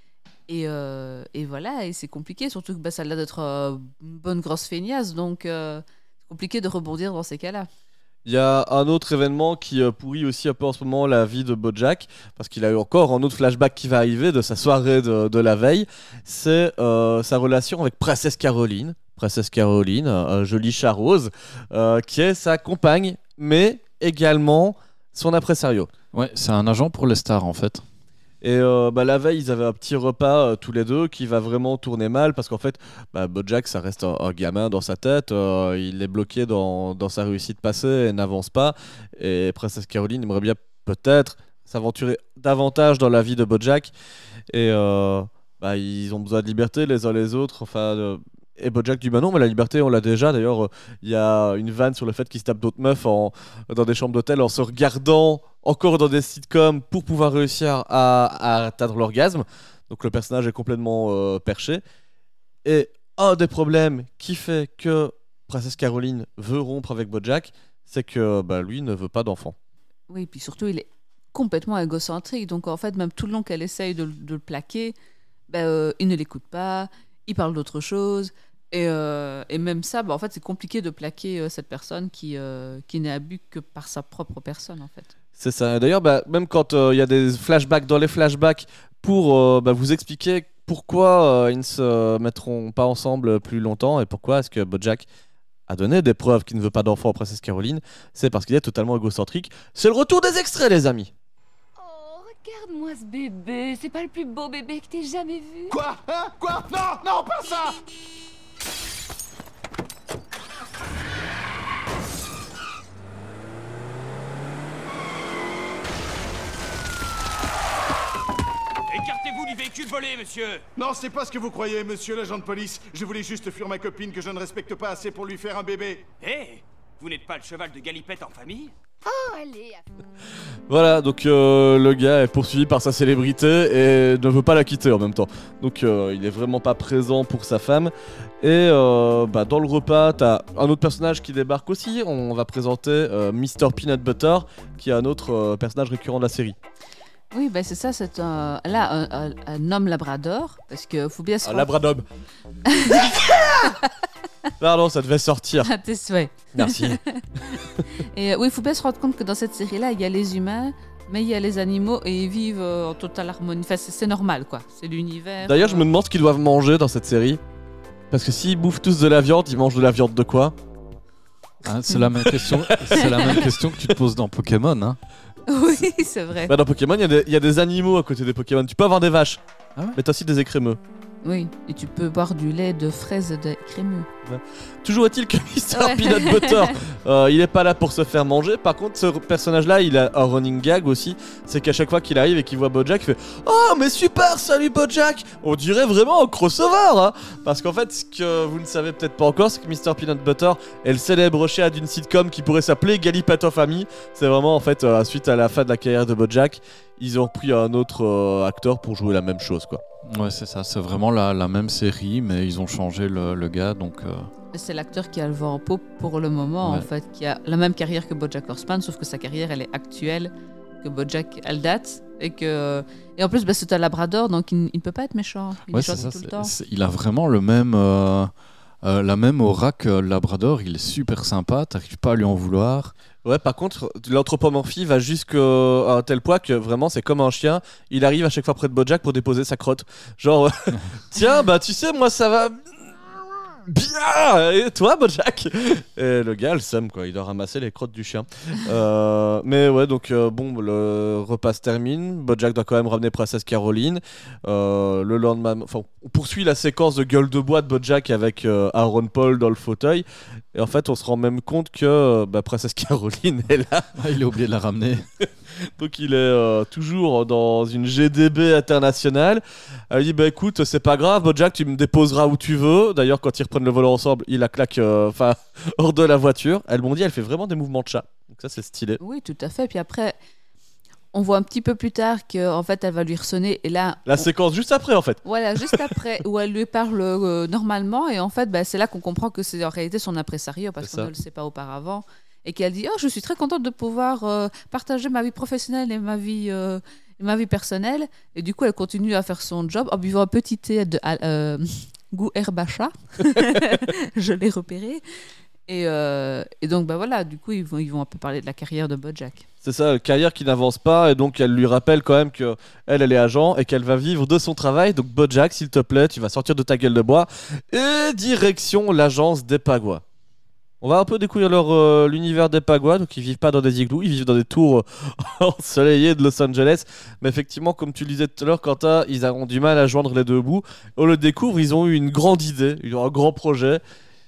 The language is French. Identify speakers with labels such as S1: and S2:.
S1: Et, euh, et voilà, et c'est compliqué, surtout que ben, ça a l'air d'être euh, une bonne grosse feignasse, donc euh, c'est compliqué de rebondir dans ces cas-là.
S2: Il y a un autre événement qui euh, pourrit aussi un peu en ce moment la vie de Bojack, parce qu'il a eu encore un autre flashback qui va arriver de sa soirée de, la veille. C'est euh, sa relation avec Princesse Caroline. Princesse Caroline, un, joli chat rose, euh, qui est sa compagne, mais également son impresario.
S3: Ouais, c'est un agent pour les stars en fait.
S2: Et euh, bah, la veille, ils avaient un petit repas euh, tous les deux qui va vraiment tourner mal parce qu'en fait, bah, Bojack, ça reste un, un gamin dans sa tête. euh, il est bloqué dans, dans sa réussite passée et n'avance pas. Et Princesse Caroline aimerait bien peut-être s'aventurer davantage dans la vie de Bojack. Et bah, ils ont besoin de liberté les uns les autres. Enfin. Et Bojack dit bah non mais la liberté on l'a déjà d'ailleurs il y a une vanne sur le fait qu'il se tape d'autres meufs en, dans des chambres d'hôtel en se regardant encore dans des sitcoms pour pouvoir réussir à, à atteindre l'orgasme. Donc le personnage est complètement euh, perché. Et un des problèmes qui fait que Princesse Caroline veut rompre avec Bojack, c'est que bah, lui ne veut pas d'enfant.
S1: Oui, puis surtout, il est complètement égocentrique. Donc, en fait, même tout le long qu'elle essaye de, le plaquer, ben, euh, il ne l'écoute pas, il parle d'autre chose. Et, euh, et même ça, ben, en fait, c'est compliqué de plaquer euh, cette personne qui, euh, qui n'est à que par sa propre personne, en fait.
S2: C'est ça. D'ailleurs, bah, même quand il y a des flashbacks dans les flashbacks pour bah, vous expliquer pourquoi ils ne se mettront pas ensemble plus longtemps et pourquoi est-ce que Bojack a donné des preuves qu'il ne veut pas d'enfant à Princesse Caroline, c'est parce qu'il est totalement égocentrique. C'est le retour des extraits, les amis.
S4: Regarde-moi ce bébé. C'est pas le plus beau bébé que t'aies jamais vu.
S5: Quoi Hein Quoi Non, non, pas ça
S6: Écartez-vous du véhicule volé, monsieur
S5: Non, c'est pas ce que vous croyez, monsieur l'agent de police. Je voulais juste fuir ma copine que je ne respecte pas assez pour lui faire un bébé.
S6: Hé Vous n'êtes pas le cheval de galipette en famille?
S4: Oh.
S2: Voilà, donc euh, le gars est poursuivi par sa célébrité et ne veut pas la quitter en même temps. Donc euh, il est vraiment pas présent pour sa femme. Et euh, bah, dans le repas, t'as un autre personnage qui débarque aussi. On va présenter Mr. Peanut Butter, qui est un autre personnage récurrent de la série.
S1: Oui, ben c'est ça, c'est un, là, un, un- un homme labrador, parce que faut bien se
S2: Un
S1: rendre-
S2: labrador. Pardon, ça devait sortir.
S1: à tes souhaits.
S2: Merci.
S1: Et euh, oui, il faut bien se rendre compte que dans cette série-là, il y a les humains, mais il y a les animaux et ils vivent euh, en totale harmonie. Enfin, c'est c'est normal, quoi. C'est l'univers.
S2: D'ailleurs, je
S1: euh,
S2: me demande ce qu'ils doivent manger dans cette série. Parce que s'ils bouffent tous de la viande, ils mangent de la viande de quoi?
S3: Hein, c'est la même question. C'est la même question que tu te poses dans Pokémon. Hein.
S1: Oui, c'est vrai.
S2: Bah dans Pokémon, il y, a des- il y a des animaux à côté des Pokémon. Tu peux avoir des vaches,
S3: Ah ouais
S2: mais t'as aussi des écrémeux.
S1: Oui, et tu peux boire du lait de fraises et de crémeux.
S2: Toujours est-il que Mr.
S1: Ouais.
S2: Peanut Butter, euh, il est pas là pour se faire manger. Par contre, ce personnage-là, il a un running gag aussi. C'est qu'à chaque fois qu'il arrive et qu'il voit Bojack, il fait Oh, mais super, salut Bojack On dirait vraiment un crossover hein Parce qu'en fait, ce que vous ne savez peut-être pas encore, c'est que Mr. Peanut Butter est le célèbre chat d'une sitcom qui pourrait s'appeler Gallipat of Family. C'est vraiment en fait, euh, suite à la fin de la carrière de Bojack, ils ont pris un autre euh, acteur pour jouer la même chose, quoi.
S3: Ouais, c'est ça. C'est vraiment la, la même série, mais ils ont changé le, le gars. Donc, euh,
S1: C'est l'acteur qui a le vent en poupe pour le moment,
S3: Ouais.
S1: en fait, qui a la même carrière que Bojack Horseman, sauf que sa carrière, elle est actuelle, que Bojack, elle date. Et, que... et en plus, bah, c'est un labrador, donc il, ne peut pas être méchant. Il
S3: ouais,
S1: est
S3: c'est
S1: gentil
S3: ça.
S1: tout le
S3: c'est-
S1: temps.
S3: c'est- Il a vraiment le même, euh, euh, la même aura que Labrador. Il est super sympa. T'arrives pas à lui en vouloir.
S2: Ouais, par contre, l'anthropomorphie va jusqu'à un tel point que vraiment c'est comme un chien. Il arrive à chaque fois près de Bojack pour déposer sa crotte. Genre, tiens, bah tu sais, moi ça va bien. Et toi, Bojack? Et le gars, le seum quoi. Il doit ramasser les crottes du chien. Euh, mais ouais, donc euh, bon, le repas se termine. Bojack doit quand même ramener Princesse Caroline. Euh, le lendemain, enfin, on poursuit la séquence de gueule de bois de Bojack avec euh, Aaron Paul dans le fauteuil. Et en fait, on se rend même compte que euh, bah, Princesse Caroline est là.
S3: Ah, il a oublié de la ramener.
S2: Donc il est euh, toujours dans une GDB internationale. Elle dit bah écoute c'est pas grave Bojack tu me déposeras où tu veux. D'ailleurs quand ils reprennent le volant ensemble il la claque euh, enfin hors de la voiture. Elle m'ont dit elle fait vraiment des mouvements de chat. Donc ça c'est stylé.
S1: Oui, tout à fait. Puis après, on voit un petit peu plus tard qu'en fait, elle va lui ressonner. Et là,
S2: La
S1: on-
S2: séquence juste après en fait.
S1: Voilà, juste après, où elle lui parle euh, normalement, et en fait, bah, c'est là qu'on comprend que c'est en réalité son impresario, parce qu'on ne le sait pas auparavant, et qu'elle dit Oh, je suis très contente de pouvoir euh, partager ma vie professionnelle et ma vie, euh, et ma vie personnelle. Et du coup, elle continue à faire son job en buvant un petit thé de euh, goût chat. je l'ai repéré. Et, euh, et donc, bah voilà, du coup, ils vont, un peu parler de la carrière de Bojack.
S2: C'est ça, carrière qui n'avance pas, et donc elle lui rappelle quand même que elle, est agent et qu'elle va vivre de son travail. Donc Bojack, s'il te plaît, tu vas sortir de ta gueule de bois et direction l'agence des Pagua. On va un peu découvrir leur euh, l'univers des Pagua. Donc ils vivent pas dans des igloos, ils vivent dans des tours euh, ensoleillées de Los Angeles. Mais effectivement, comme tu le disais tout à l'heure, Quentin, ils ont du mal à joindre les deux bouts. On le découvre, ils ont eu une grande idée, un grand projet.